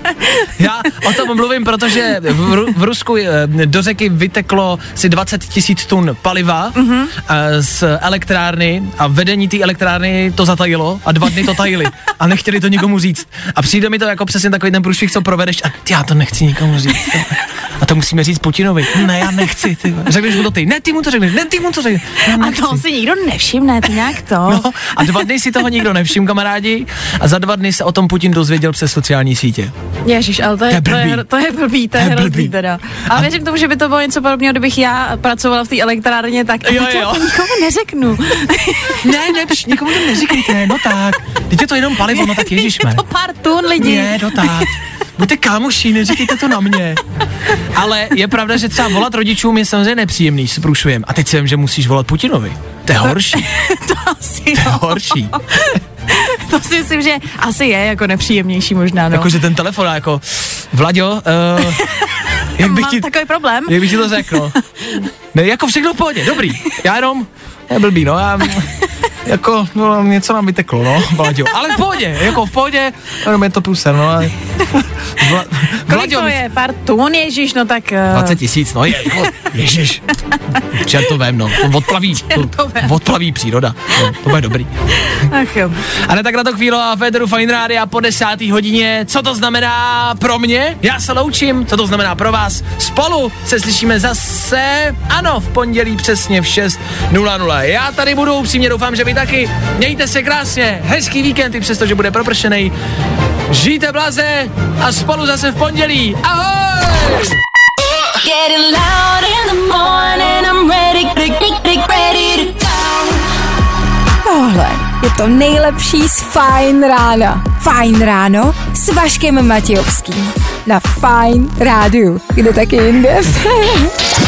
Já o tom mluvím, protože v, Ru- v Rusku eh, do řeky vyteklo si 20 tisíc tun paliva Mhm. mm-hmm. z elektrárny a vedení té elektrárny to zatajilo a dva dny to tajili a nechtěli to nikomu říct. A přijde mi to jako přesně takový ten průšvih, co provedeš a ty, já to nechci nikomu říct. A to musíme říct Putinovi. Ne, já nechci. Ty. vole. Řekneš mu to ty. Ne, ty mu to řekneš. Ne, ty mu to řekneš. Já A nechci. to si nikdo nevšimne, to nějak to. No, a dva dny si toho nikdo nevšiml, kamarádi. A za dva dny se o tom Putin dozvěděl přes sociální sítě. Ježíš, ale to je, To to je je, blbý. hro- to je blbý, to je, To je hrozný blbý. teda. A, věřím tomu, že by to bylo něco podobného, kdybych já pracovala v té elektrárně, tak Jo, tak jo. já to nikomu neřeknu. Ne, ne, pš, nikomu to neříkejte, no tak. Teď je to jenom palivo, no tak ježišme. je to pár tun lidí. Ne, no tak. Buďte kámoši, neříkejte to na mě. Ale je pravda, že třeba volat rodičům je samozřejmě nepříjemný s průšujem. A teď si vím, že musíš volat Putinovi. To je horší, To asi, to je no. horší. To si myslím, že asi je jako nepříjemnější možná, no. Jakože ten telefon, jako, Vlaďo, uh, jak bych Mám ti... takový problém. Jak bych ti to řekl? no?" Ne, jako všechno v pohodě, dobrý. Já jenom, je blbý, no, já, jako, no, něco nám vyteklo, no, Vlaďo. Ale v pohodě, jako v pohodě, jenom je to průser, no, ale... Vla, Kolik to je? Pár tun, ježíš, no tak... eh, 20 tisíc, no je, no, ježiš, čertovém, no, to odplaví, to, Čertovém. odplaví příroda, no, to bude dobrý. Ach jo. A ne tak na to chvíli a Federu Fine Rádia po 10. hodině. Co to znamená pro mě? Já se loučím. Co to znamená pro vás? Spolu se slyšíme zase, ano, v pondělí přesně v 6.00. Já tady budu, upřímně doufám, že vy taky. Mějte se krásně, hezký víkend, i přesto, že bude propršený. Žijte blaze a spolu zase v pondělí. Ahoj! Getting loud in the morning, I'm ready, ready, ready, ready to go. Tohle je to nejlepší z Fajn rána. Fajn ráno s Vaškem Matějovským. Na Fajn rádu. Kde taky jinde?